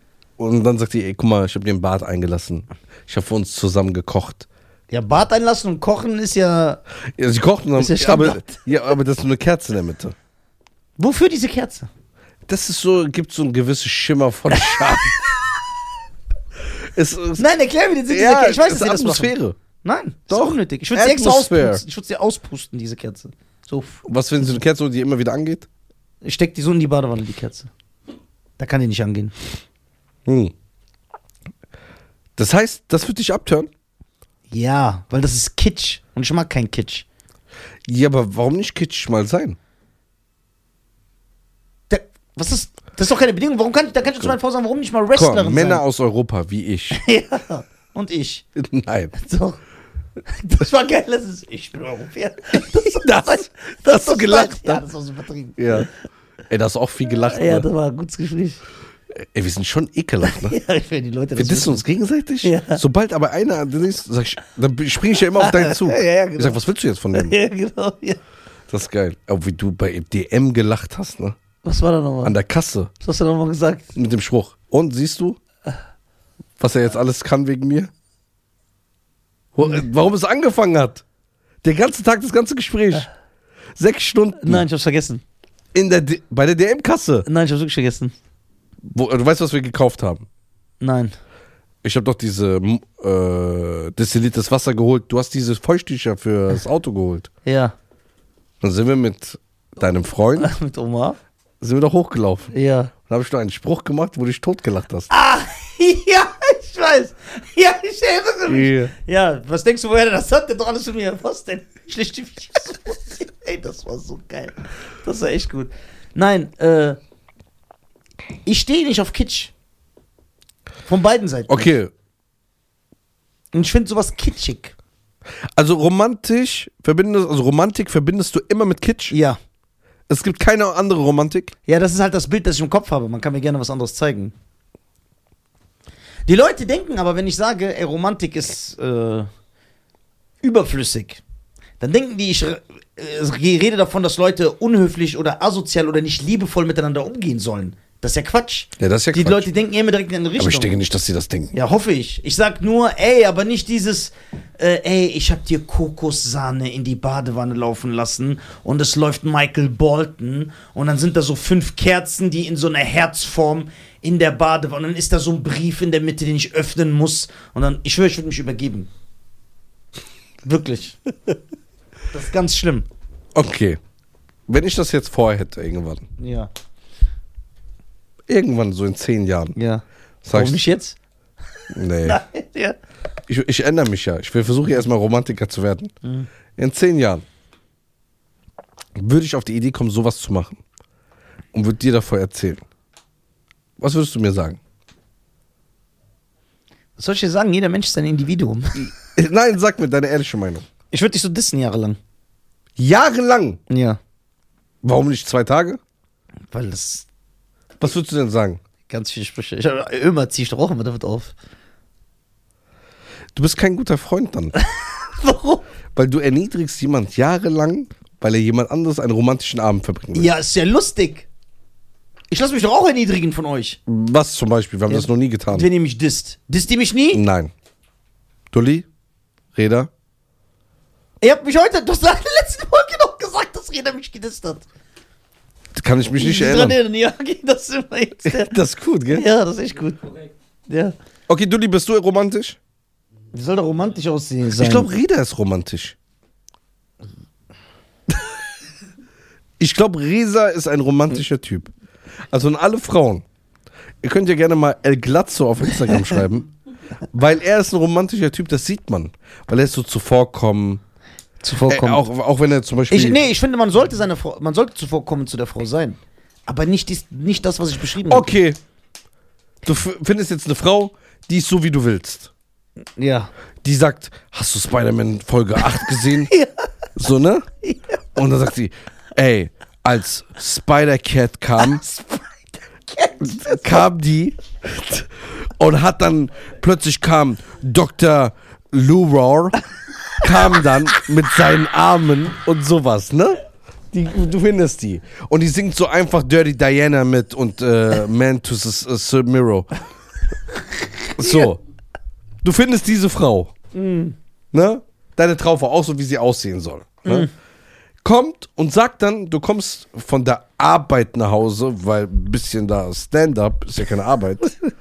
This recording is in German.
und dann sagt die, ey, guck mal, ich habe dir einen Bart eingelassen. Ich habe für uns zusammen gekocht. Ja, Bad einlassen und kochen ist ja. Ja, sie kocht und dann, Ist ja aber, Standard. ja, aber das ist nur eine Kerze in der Mitte. Wofür diese Kerze? Das ist so, gibt so einen gewissen Schimmer von Scham. es, es, Nein, erklär mir den Sinn dieser ja, Kerze. Ich weiß, es dass ist ihr das machen. Atmosphäre. Nein, Doch. ist unnötig. Ich würde sie extra Atmosphäre. auspusten. Ich würde sie auspusten, diese Kerze. So, pff. Was, wenn so eine Kerze, die immer wieder angeht? ich steck die so in die Badewanne, die Kerze. Da kann die nicht angehen. Hm. Das heißt, das wird dich abtören? Ja, weil das ist Kitsch. Und ich mag keinen Kitsch. Ja, aber warum nicht kitschig mal sein? Da, was ist. Das ist doch keine Bedingung. Warum kann, da kann ich zu meiner Frau sagen, warum nicht mal Komm, Wrestlerin Männer aus Europa wie ich. sein? Ja. Und ich. Nein. So. Das war geil, das ist. Ich bin Europäer. Das- das hast du gelacht, Ja, ne? das war so übertrieben. Ja. Ey, da hast du auch viel gelacht. Ja, ne? das war ein gutes Gespräch. Ey, wir sind schon ekelhaft, ne? Ja, ich will die Leute Wir dissen uns gegenseitig. Ja. Sobald aber einer an den nächsten, sag ich, dann springe ich ja immer auf deinen Zug. Ja, ja, genau. Ich sag, was willst du jetzt von dem? Ja, genau. Ja. Das ist geil. Aber wie du bei DM gelacht hast, ne? Was war da nochmal? An der Kasse Was hast du nochmal gesagt? mit dem Spruch. Und siehst du, was er jetzt alles kann wegen mir? Wo- äh, Warum es angefangen hat? Der ganze Tag, das ganze Gespräch. Sechs Stunden Nein, ich hab's vergessen. In der D bei der DM-Kasse. Nein, ich hab's wirklich vergessen. Wo- äh, Du weißt, was wir gekauft haben. Nein. Ich habe doch diese m- äh, destilliertes Wasser geholt. Du hast diese Feuchttücher für das Auto geholt. Ja. Dann sind wir mit deinem Freund Mit Oma? sind wir doch hochgelaufen. Ja. Dann habe ich noch einen Spruch gemacht, wo du dich totgelacht hast. Ah, ja, ich weiß. Ja, ich erinnere mich. Yeah. Ja, was denkst du, woher der das hat? Der hat doch alles von mir. Was denn? Schlecht die Ey, das war so geil. Das war echt gut. Nein, äh, ich stehe nicht auf Kitsch. Von beiden Seiten. Okay, Und ich finde sowas kitschig. also romantisch verbindest, also Romantik verbindest du immer mit Kitsch. Ja. Es gibt keine andere Romantik. Ja, das ist halt das Bild, das ich im Kopf habe. Man kann mir gerne was anderes zeigen. Die Leute denken aber, wenn ich sage, ey, Romantik ist äh, überflüssig, dann denken die, ich re- äh, rede davon, dass Leute unhöflich oder asozial oder nicht liebevoll miteinander umgehen sollen. Das ist ja Quatsch. Ja, das ist ja die Quatsch. Leute denken immer direkt in eine Richtung. Aber ich denke nicht, dass sie das denken. Ja, hoffe ich. Ich sag nur, ey, aber nicht dieses, äh, ey, ich hab dir Kokossahne in die Badewanne laufen lassen und es läuft Michael Bolton und dann sind da so fünf Kerzen, die in so einer Herzform in der Badewanne, und dann ist da so ein Brief in der Mitte, den ich öffnen muss und dann, ich schwöre, ich würde mich übergeben. Wirklich. Das ist ganz schlimm. Okay. Wenn ich das jetzt vorher hätte, irgendwann. Ja. Irgendwann, so in zehn Jahren. Ja. Sag Warum ich, nicht jetzt? nee. ja. Ich, ich ändere mich ja. Ich will versuche ja erstmal Romantiker zu werden. Mhm. In zehn Jahren würde ich auf die Idee kommen, sowas zu machen. Und würde dir davon erzählen. Was würdest du mir sagen? Was soll ich dir sagen? Jeder Mensch ist ein Individuum. Nein, sag mir deine ehrliche Meinung. Ich würde dich so dissen jahrelang. Jahrelang. Ja. Warum nicht zwei Tage? Weil das Was würdest du denn sagen? Ganz viele Sprüche. Ich hab, immer ziehe ich doch auch immer damit auf. Du bist kein guter Freund dann. Warum? weil du erniedrigst jemand jahrelang, weil er jemand anderes einen romantischen Abend verbringen will. Ja, ist ja lustig. Ich lasse mich doch auch erniedrigen von euch. Was zum Beispiel? Wir haben Ja. das noch nie getan. Wenn ihr mich disst. Disst ihr mich nie? Nein. Dulli, Reda, Ihr habt mich heute, du hast in der letzten Folge noch gesagt, dass Reda mich gedisst hat. kann ich mich nicht Dran erinnern. erinnern. Ja, okay, das ist immer jetzt der. Das ist gut, gell? Ja, das ist echt gut. Korrekt. Ja. Okay, Dulli, bist du romantisch? Wie soll der romantisch aussehen sein? Ich glaube, Reda ist romantisch. ich glaube, Reza ist ein romantischer Typ. Also an alle Frauen. Ihr könnt ja gerne mal El Glazzo auf Instagram schreiben. Weil er ist ein romantischer Typ, das sieht man. Weil er ist so zuvorkommen. Äh, zuvorkommen. auch, auch wenn er zum Beispiel. ich, nee, ich finde, man sollte seine Frau, man sollte zuvorkommen zu der Frau sein. Aber nicht, dies, nicht das, was ich beschrieben habe. okay. Du f- findest jetzt eine Frau, die ist so, wie du willst. Ja. Die sagt, hast du Spider-Man Folge 8 gesehen? Ja. So, ne? Und dann sagt sie, ey, als Spider-Cat kam, kam die und hat dann plötzlich kam Dr. Lurar, kam dann mit seinen Armen und sowas, ne? Die, du findest die. Und die singt so einfach Dirty Diana mit und äh, Man to the, the Mirror. So. Du findest diese Frau. Ne? Deine Traufe, auch so wie sie aussehen soll. Ne? Kommt und sagt dann, du kommst von der Arbeit nach Hause, weil ein bisschen da Stand-up ist ja keine Arbeit.